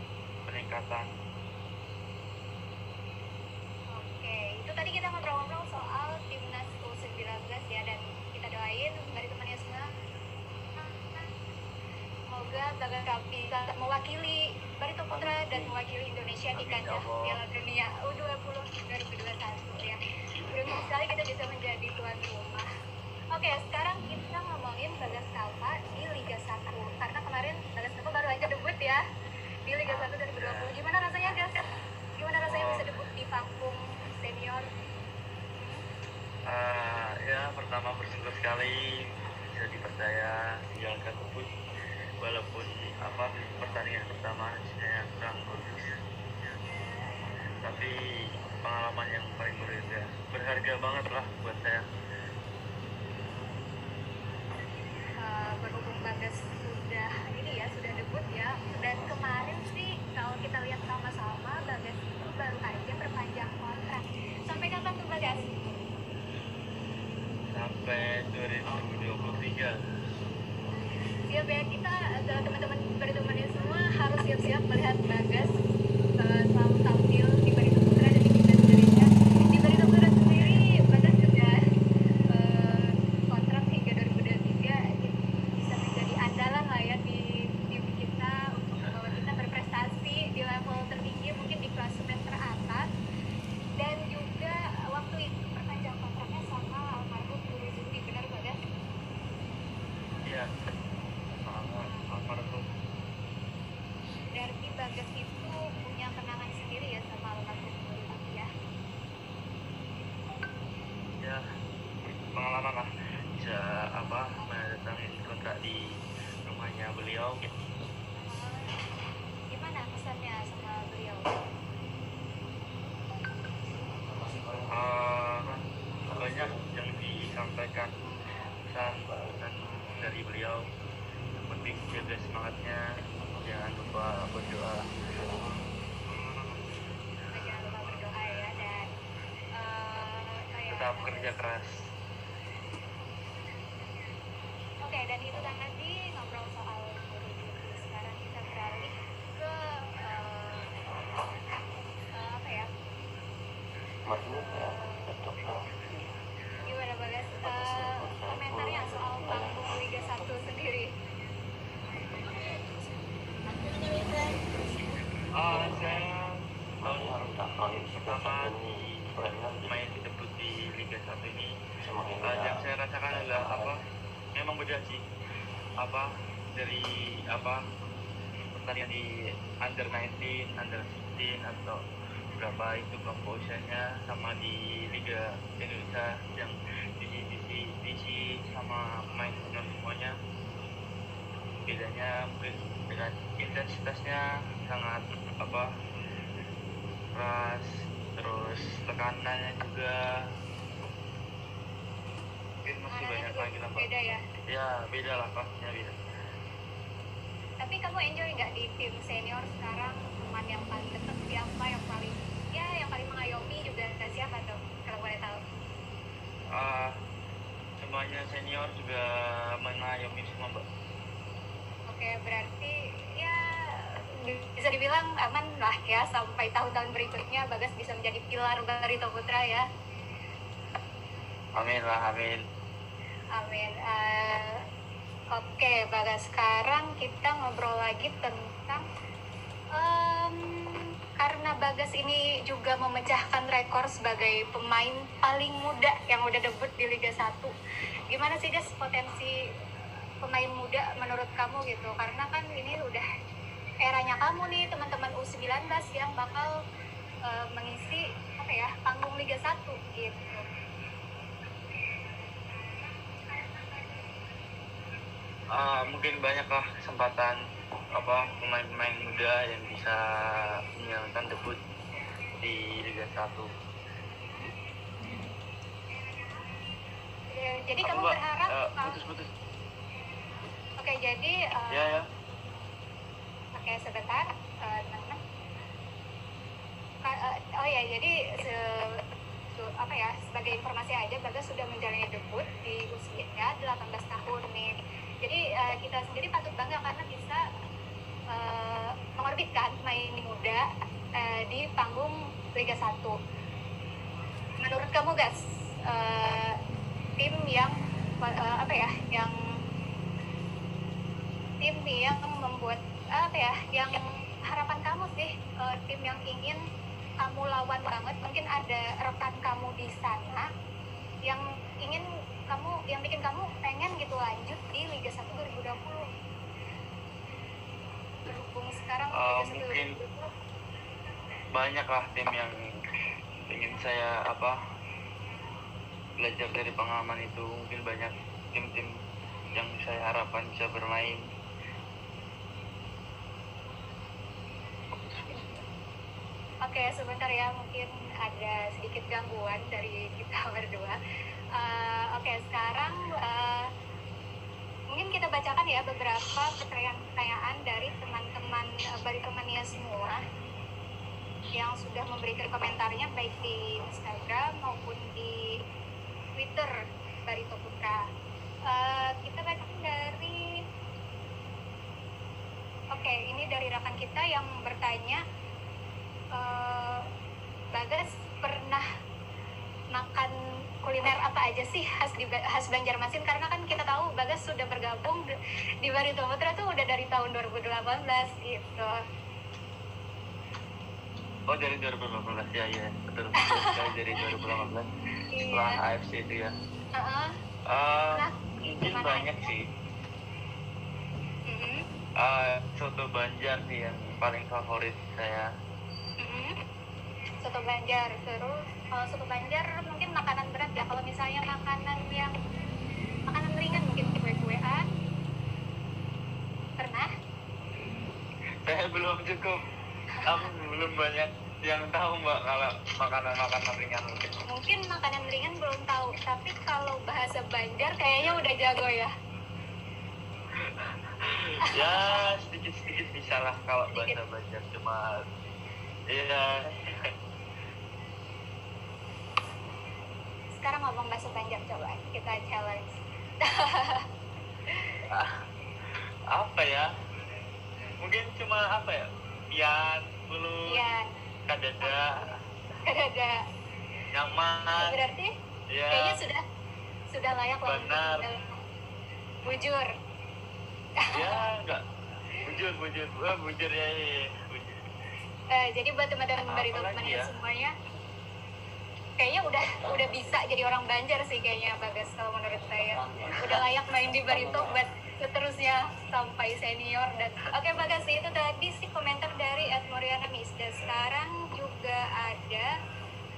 peningkatan. Oke, itu tadi kita ngobrol-ngobrol soal timnas U19 ya, dan kita doain dari temannya semua. Semoga Cup bisa mewakili dan mewakili Indonesia di ya kancah. Piala Dunia U20 2021 ya. Beruntung sekali kita bisa menjadi tuan rumah. Oke, sekarang kita ngomongin Bagas Kalpa di Liga 1 karena kemarin Bagas Kalpa baru aja debut ya di Liga 1 2020. Gimana rasanya, Gas? Gimana rasanya bisa debut di panggung senior? Ah, ya pertama bersyukur sekali bisa dipercaya dijalankan kebut walaupun apa pertandingan pertama hasilnya kurang bagus tapi pengalaman yang paling berharga berharga banget lah buat saya. Eh, berhubung Bagas sudah ini ya sudah debut ya. Dan kemarin sih kalau kita lihat sama-sama Bagas itu baru aja perpanjang kontrak. Sampai kapan tuh Bagas? sampai 2023 Siap ya kita eh, teman-teman bertemannya semua harus siap-siap melihat Bagas eh, selalu tampil di Barito Putra dan di Timnas Indonesia. Di Barito Putra sendiri Bagas sudah eh, kontrak hingga 2023 bisa menjadi andalan lah ya di tim kita untuk membawa kita berprestasi di level tertinggi mungkin di klasemen teratas dan juga waktu itu perpanjang kontraknya sama almarhum Guru Zuhdi benar Bagas? iya sama almarhum tetap kerja keras. Oke, dan itu kan tadi ngobrol soal Sekarang kita beralih ke eh, eh, apa ya? Gimana bagas Eh, komentarnya soal panggung Liga 1 sendiri? Ah, saya tahun pertama di Liga 1 ini uh, yang saya rasakan adalah apa memang beda sih apa dari apa pertandingan di under 19, under 16 atau berapa itu compositionnya sama di Liga Indonesia yang di divisi divisi sama pemain senior semuanya. Bedanya mungkin dengan intensitasnya sangat apa keras terus tekanannya juga mungkin masih banyak lagi lah Pak. beda ya. ya beda lah pastinya beda Tapi kamu enjoy nggak di tim senior sekarang? Teman yang paling dekat siapa? Yang paling ya yang paling mengayomi juga siapa tuh? Kalau boleh tahu. Ah, semuanya senior juga mengayomi semua mbak Oke, berarti ya bisa dibilang aman lah ya sampai tahun-tahun berikutnya Bagas bisa menjadi pilar Barito Putra ya. amin lah amin Amin. Eh, Oke, Bagas sekarang kita ngobrol lagi tentang em, karena Bagas ini juga memecahkan rekor sebagai pemain paling muda yang udah debut di Liga 1. Gimana sih Gas potensi pemain muda menurut kamu gitu? Karena kan ini udah eranya kamu nih teman-teman U19 yang bakal eh, mengisi apa ya panggung Liga 1 gitu. Ah, mungkin banyaklah kesempatan apa pemain-pemain muda yang bisa menjalankan debut di Liga 1 Ya, Jadi Apa, kamu Mbak? berharap Eh, uh, Oke, jadi uh, ya ya Oke, sebentar, uh, teman-teman. Uh, oh ya, jadi se- se- apa ya? Sebagai informasi aja, Bagas sudah menjalani debut di usia 18 tahun nih. Jadi uh, kita sendiri patut bangga karena bisa uh, mengorbitkan pemain muda uh, di panggung Liga 1. Menurut kamu, guys, uh, tim yang uh, apa ya? Yang tim yang membuat apa ya yang harapan kamu sih eh, tim yang ingin kamu lawan banget mungkin ada rekan kamu di sana yang ingin kamu yang bikin kamu pengen gitu lanjut di Liga 1 2020 berhubung sekarang Eh, Liga 1 mungkin 2020 banyak lah tim yang ingin saya apa belajar dari pengalaman itu. Mungkin banyak tim-tim yang saya harapkan bisa bermain. Oke, sebentar ya, mungkin ada sedikit gangguan dari kita berdua. Eh, Oke, sekarang eh, mungkin kita bacakan ya beberapa pertanyaan-pertanyaan dari teman-teman uh, Baritomania semua yang sudah memberikan komentarnya baik di Instagram maupun di Twitter Barito Putra. Eh, kita baca dari Oke, ini dari rekan kita yang bertanya eh, Bagas pernah makan kuliner apa aja sih khas di khas Banjarmasin karena kan kita tahu Bagas sudah bergabung di- Barito Putra tuh udah dari tahun 2018 gitu. oh dari 2018 ya ya betul dari 2018 setelah Iya. AFC itu ya Heeh. Eh, Nah, mungkin banyak sih Mhm. Eh, soto Banjar sih yang paling favorit saya. Soto Banjar. Terus kalau soto Banjar mungkin makanan berat ya. Kalau misalnya makanan yang makanan ringan mungkin kue-kuean. Pernah? Saya belum cukup. Aku belum banyak yang tahu mbak kalau makanan makanan ringan mungkin. Mungkin makanan ringan belum tahu. Tapi kalau bahasa Banjar kayaknya udah jago ya. Ya sedikit sedikit bisa lah kalau bahasa Banjar cuma iya sekarang ngomong bahasa Banjar coba kita challenge. Ah, apa ya mungkin cuma apa ya pian bulu Iya, kadada ada nyaman berarti kayaknya ya sudah sudah layak lah Benar. kita- bujur. ya enggak bujur bujur Wah, bujur ya, ya, ya. bujur Eh, jadi buat teman-teman dari teman ya? semuanya, kayaknya udah udah bisa jadi orang Banjar sih kayaknya Bagas kalau menurut saya. Udah layak main di Barito buat seterusnya sampai senior dan oke Bagas itu tadi sih komentar dari Ed Moriana Miss dan sekarang juga ada